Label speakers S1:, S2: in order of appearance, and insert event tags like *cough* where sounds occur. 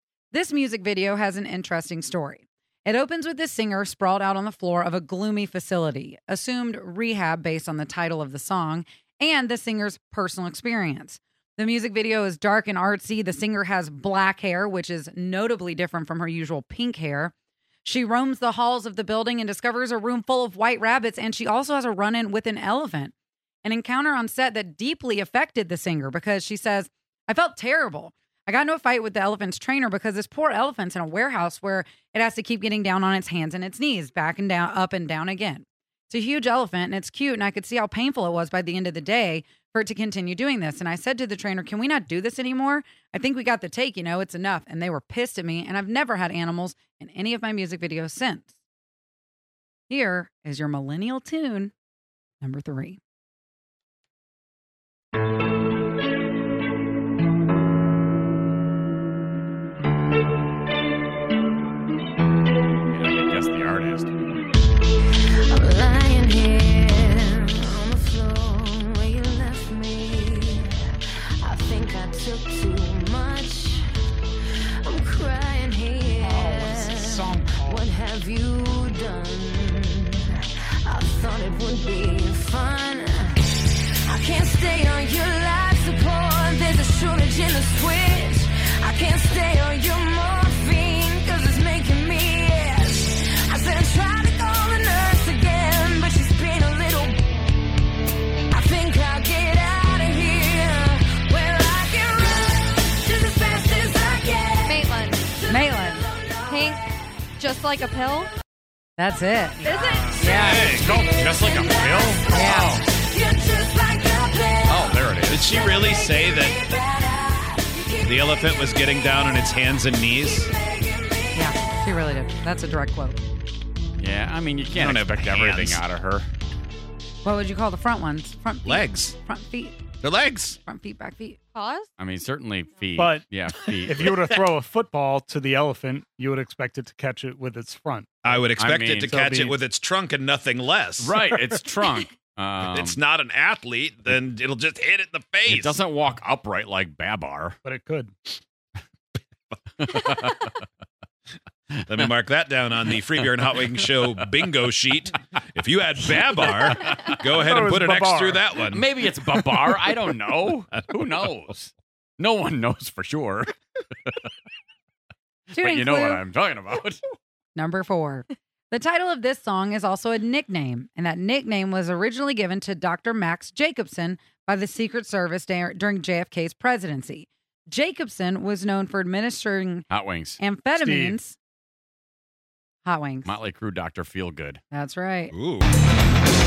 S1: This music video has an interesting story. It opens with the singer sprawled out on the floor of a gloomy facility, assumed rehab based on the title of the song and the singer's personal experience. The music video is dark and artsy. The singer has black hair, which is notably different from her usual pink hair. She roams the halls of the building and discovers a room full of white rabbits, and she also has a run in with an elephant an encounter on set that deeply affected the singer because she says, I felt terrible. I got into a fight with the elephant's trainer because this poor elephant's in a warehouse where it has to keep getting down on its hands and its knees, back and down, up and down again. It's a huge elephant and it's cute, and I could see how painful it was by the end of the day for it to continue doing this. And I said to the trainer, Can we not do this anymore? I think we got the take, you know, it's enough. And they were pissed at me, and I've never had animals in any of my music videos since. Here is your millennial tune, number three.
S2: I mean, I could guess the artist.
S3: I'm lying here on the floor where you left me. I think I took too much. I'm crying here. What have you done? I thought it would be fun. I can't stay on your life support. There's a shortage in the switch. I can't stay on your morphine because it's making me itch. I said I tried to call the nurse again, but she's been a little. I think I'll get out of here. Well, I can run just as fast as I can.
S4: Maitland.
S1: Maitland.
S4: Pink. Just like a pill.
S1: That's it.
S4: Is it?
S2: Hey, go just like a pill.
S1: Yeah.
S2: Oh,
S3: You're just like a pill.
S2: oh, there it
S5: Did
S2: is.
S5: she really say that the elephant was getting down on its hands and knees?
S1: Yeah, she really did. That's a direct quote.
S2: Yeah, I mean, you can't
S5: don't have
S2: expect
S5: hands.
S2: everything out of her.
S1: What would you call the front ones? Front feet.
S5: Legs.
S1: Front feet.
S5: Their legs.
S1: Front feet. Back feet.
S4: Pause?
S2: I mean, certainly feet.
S6: But
S2: yeah,
S5: *laughs*
S2: feet.
S6: If you were to throw a football to the elephant, you would expect it to catch it with its front.
S5: I would expect
S2: mean,
S5: it to
S6: so
S5: catch
S6: be-
S5: it with its trunk and nothing less.
S2: right, it's trunk. Um,
S5: it's not an athlete, then it'll just hit it in the face.
S2: It doesn't walk upright like Babar.
S6: But it could.
S5: Let me mark that down on the Free Beer and Hot Wings Show bingo sheet. If you had Babar, go ahead
S6: thought it
S5: and
S6: was
S5: put an X
S6: Babar.
S5: through that one.
S2: Maybe it's Babar. I don't know. Who knows? No one knows for sure. but
S1: Shooting
S2: you know what
S1: clue
S2: I'm talking about.
S1: Number four. The title of this song is also a nickname, and that nickname was originally given to Dr. Max Jacobson by the Secret Service da- during JFK's presidency. Jacobson was known for administering
S2: Hot wings.
S1: amphetamines. Hot wings.
S2: Motley Crue, Doctor Feel Good.
S1: That's right.
S5: Ooh.
S3: Rap